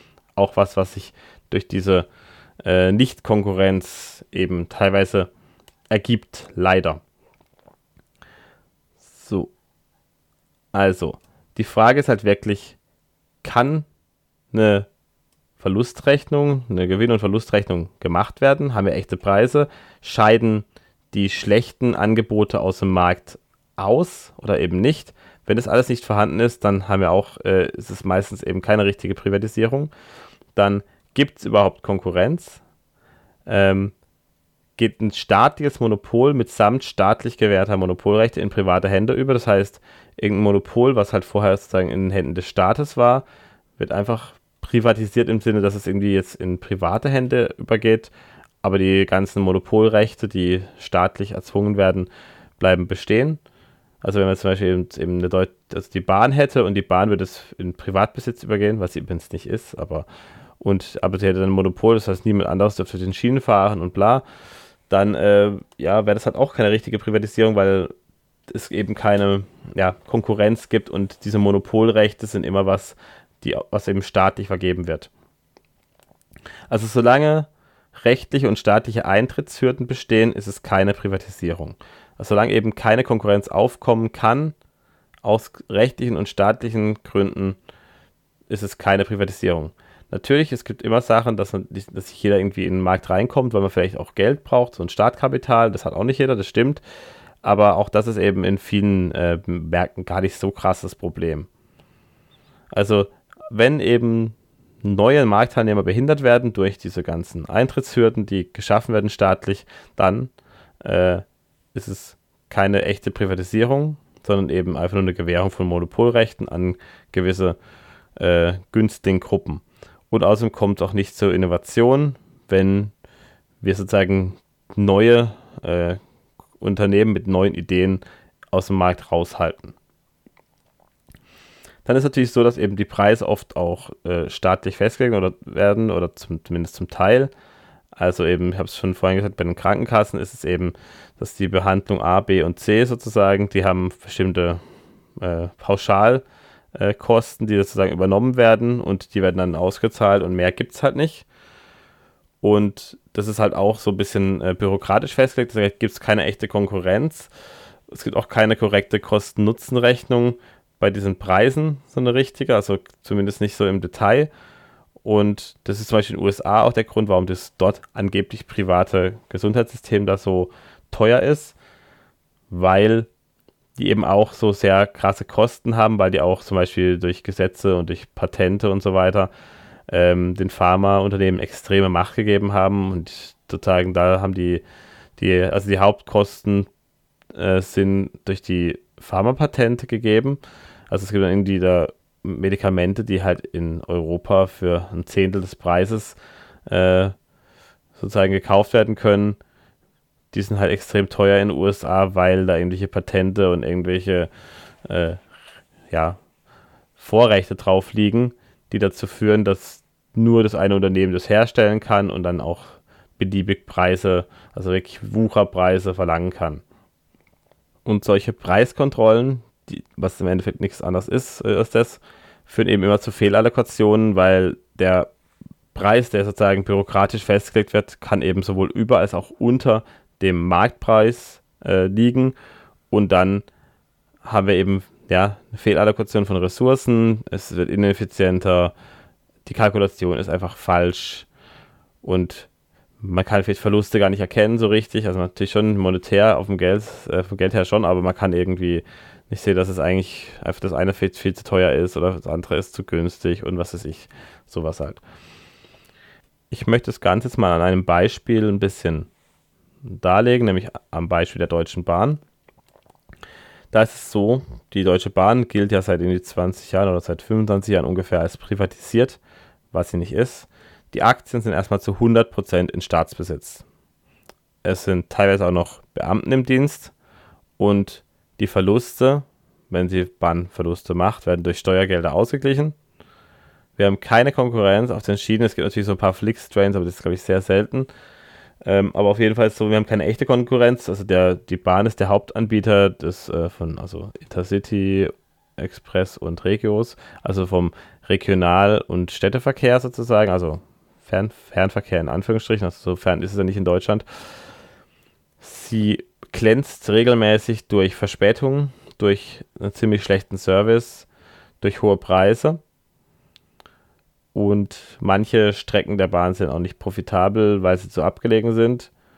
auch was, was sich durch diese äh, Nicht-Konkurrenz eben teilweise ergibt, leider. So. Also, die Frage ist halt wirklich, kann eine Verlustrechnung, eine Gewinn- und Verlustrechnung gemacht werden? Haben wir echte Preise? Scheiden die schlechten Angebote aus dem Markt aus oder eben nicht? Wenn das alles nicht vorhanden ist, dann haben wir auch, äh, ist es meistens eben keine richtige Privatisierung. Dann gibt es überhaupt Konkurrenz? Ähm, geht ein staatliches Monopol mitsamt staatlich gewährter Monopolrechte in private Hände über. Das heißt, irgendein Monopol, was halt vorher sozusagen in den Händen des Staates war, wird einfach privatisiert im Sinne, dass es irgendwie jetzt in private Hände übergeht, aber die ganzen Monopolrechte, die staatlich erzwungen werden, bleiben bestehen. Also wenn man zum Beispiel eben eine Deut also die Bahn hätte und die Bahn würde es in Privatbesitz übergehen, was sie übrigens nicht ist, aber und aber sie hätte dann ein Monopol, das heißt niemand anderes dürfte den Schienen fahren und bla, dann äh, ja, wäre das halt auch keine richtige Privatisierung, weil es eben keine ja, Konkurrenz gibt und diese Monopolrechte sind immer was, die, was eben staatlich vergeben wird. Also solange rechtliche und staatliche Eintrittshürden bestehen, ist es keine Privatisierung. Solange eben keine Konkurrenz aufkommen kann, aus rechtlichen und staatlichen Gründen, ist es keine Privatisierung. Natürlich, es gibt immer Sachen, dass, dass nicht jeder irgendwie in den Markt reinkommt, weil man vielleicht auch Geld braucht, so ein Startkapital, das hat auch nicht jeder, das stimmt. Aber auch das ist eben in vielen äh, Märkten gar nicht so krasses Problem. Also, wenn eben neue Marktteilnehmer behindert werden durch diese ganzen Eintrittshürden, die geschaffen werden staatlich, dann äh, ist es keine echte Privatisierung, sondern eben einfach nur eine Gewährung von Monopolrechten an gewisse äh, günstigen Gruppen. Und außerdem kommt auch nicht zur Innovation, wenn wir sozusagen neue äh, Unternehmen mit neuen Ideen aus dem Markt raushalten. Dann ist natürlich so, dass eben die Preise oft auch äh, staatlich festgelegt oder werden oder zum, zumindest zum Teil. Also eben, ich habe es schon vorhin gesagt, bei den Krankenkassen ist es eben, dass die Behandlung A, B und C sozusagen, die haben bestimmte äh, Pauschalkosten, äh, die sozusagen übernommen werden und die werden dann ausgezahlt und mehr gibt es halt nicht. Und das ist halt auch so ein bisschen äh, bürokratisch festgelegt. Da gibt es keine echte Konkurrenz. Es gibt auch keine korrekte Kosten-Nutzen-Rechnung bei diesen Preisen, so eine richtige, also zumindest nicht so im Detail. Und das ist zum Beispiel in den USA auch der Grund, warum das dort angeblich private Gesundheitssystem da so teuer ist, weil die eben auch so sehr krasse Kosten haben, weil die auch zum Beispiel durch Gesetze und durch Patente und so weiter ähm, den Pharmaunternehmen extreme Macht gegeben haben und sozusagen da haben die, die also die Hauptkosten äh, sind durch die Pharmapatente gegeben. Also es gibt irgendwie da Medikamente, die halt in Europa für ein Zehntel des Preises äh, sozusagen gekauft werden können, die sind halt extrem teuer in den USA, weil da irgendwelche Patente und irgendwelche äh, ja, Vorrechte drauf liegen, die dazu führen, dass nur das eine Unternehmen das herstellen kann und dann auch beliebig Preise, also wirklich Wucherpreise verlangen kann. Und solche Preiskontrollen, die, was im Endeffekt nichts anderes ist äh, als das, führen eben immer zu Fehlallokationen, weil der Preis, der sozusagen bürokratisch festgelegt wird, kann eben sowohl über als auch unter dem Marktpreis äh, liegen. Und dann haben wir eben ja, eine Fehlallokation von Ressourcen, es wird ineffizienter, die Kalkulation ist einfach falsch. Und man kann vielleicht Verluste gar nicht erkennen so richtig, also natürlich schon monetär auf dem Geld, äh, vom Geld her schon, aber man kann irgendwie nicht sehen, dass es eigentlich einfach das eine viel, viel zu teuer ist oder das andere ist zu günstig und was weiß ich, sowas halt. Ich möchte das Ganze jetzt mal an einem Beispiel ein bisschen darlegen, nämlich am Beispiel der Deutschen Bahn. Da ist es so, die Deutsche Bahn gilt ja seit irgendwie 20 Jahren oder seit 25 Jahren ungefähr als privatisiert, was sie nicht ist. Die Aktien sind erstmal zu 100% in Staatsbesitz. Es sind teilweise auch noch Beamten im Dienst und die Verluste, wenn sie Bahnverluste macht, werden durch Steuergelder ausgeglichen. Wir haben keine Konkurrenz auf den Schienen. Es gibt natürlich so ein paar Flix-Trains, aber das ist, glaube ich, sehr selten. Ähm, aber auf jeden Fall so, wir haben keine echte Konkurrenz. Also der, die Bahn ist der Hauptanbieter des, äh, von also Intercity, Express und Regios, also vom Regional- und Städteverkehr sozusagen, also Fern, Fernverkehr in Anführungsstrichen, also so fern ist es ja nicht in Deutschland. Sie glänzt regelmäßig durch Verspätungen, durch einen ziemlich schlechten Service, durch hohe Preise und manche Strecken der Bahn sind auch nicht profitabel, weil sie zu abgelegen sind.